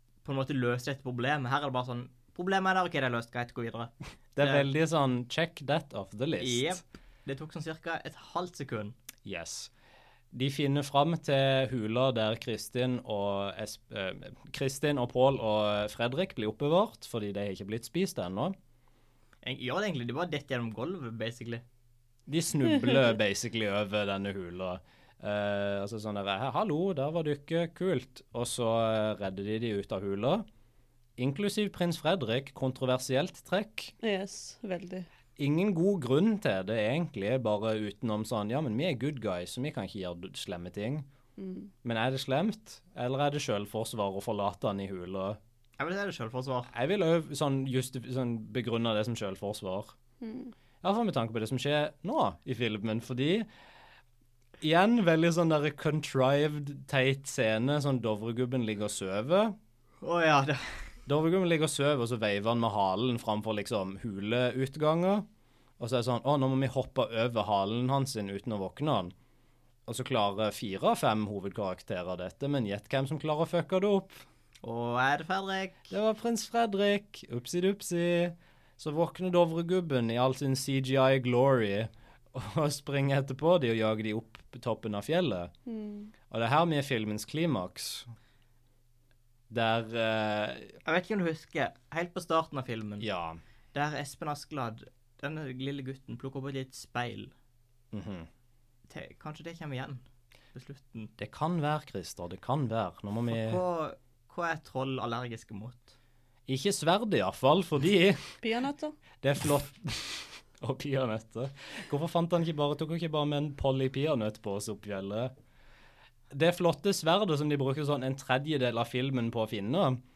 på en måte løse dette problemet. Her er det bare sånn Problemet er der, OK, det er løst. Greit, gå videre. Det er Ja. veldig sånn check that off the list. Jepp. Det tok sånn cirka et halvt sekund. Yes. De finner fram til hula der Kristin og, es eh, Kristin og Pål og Fredrik blir oppbevart, fordi de har ikke blitt spist ennå. Jeg gjør det egentlig. De bare detter gjennom gulvet, basically. De snubler basically over denne hula. Eh, altså sånn der, «Hæ, Hallo, der var dere. Kult. Og så eh, redder de de ut av hula. Inklusiv prins Fredrik. Kontroversielt trekk. Yes, veldig. Ingen god grunn til det, egentlig, bare utenom sånn Ja, men vi er good guys, så vi kan ikke gjøre d- slemme ting. Men er det slemt, eller er det sjølforsvar å forlate han i hula? Jeg vil si det er selvforsvar. Jeg vil òg sånn, justi- sånn begrunne det som sjølforsvar. Iallfall med tanke på det som skjer nå i filmen, fordi Igjen veldig sånn der contrived, teit scene. Sånn Dovregubben ligger og sover. Å ja, det Dovregubben ligger og sover, og så veiver han med halen framfor liksom huleutganger. Og så er det sånn Å, nå må vi hoppe over halen hans sin uten å våkne han. Og så klarer fire av fem hovedkarakterer dette, men gjett hvem som klarer å fucke det opp? Å, er det Fredrik? Det var prins Fredrik. Upsi-dupsi. Så våkner Dovregubben i all sin CGI glory. og springer etterpå de og jager de opp på toppen av fjellet. Mm. Og det er her vi er filmens klimaks. Der eh, Jeg vet ikke om du husker, helt på starten av filmen, Ja. der Espen Askeladd, denne lille gutten, plukker opp et litt speil. mhm. Te- Kanskje det kommer igjen på slutten. Det kan være, Christer. Det kan være. Nå må vi Hva, hva er troll allergiske mot? Ikke sverdet, iallfall, fordi Peanøtter. det er flott. og peanøtter. Hvorfor fant han ikke bare, tok han ikke bare med en Polly peanøtt på oss opp fjellet? Det flotte sverdet som de bruker sånn en tredjedel av filmen på å finne,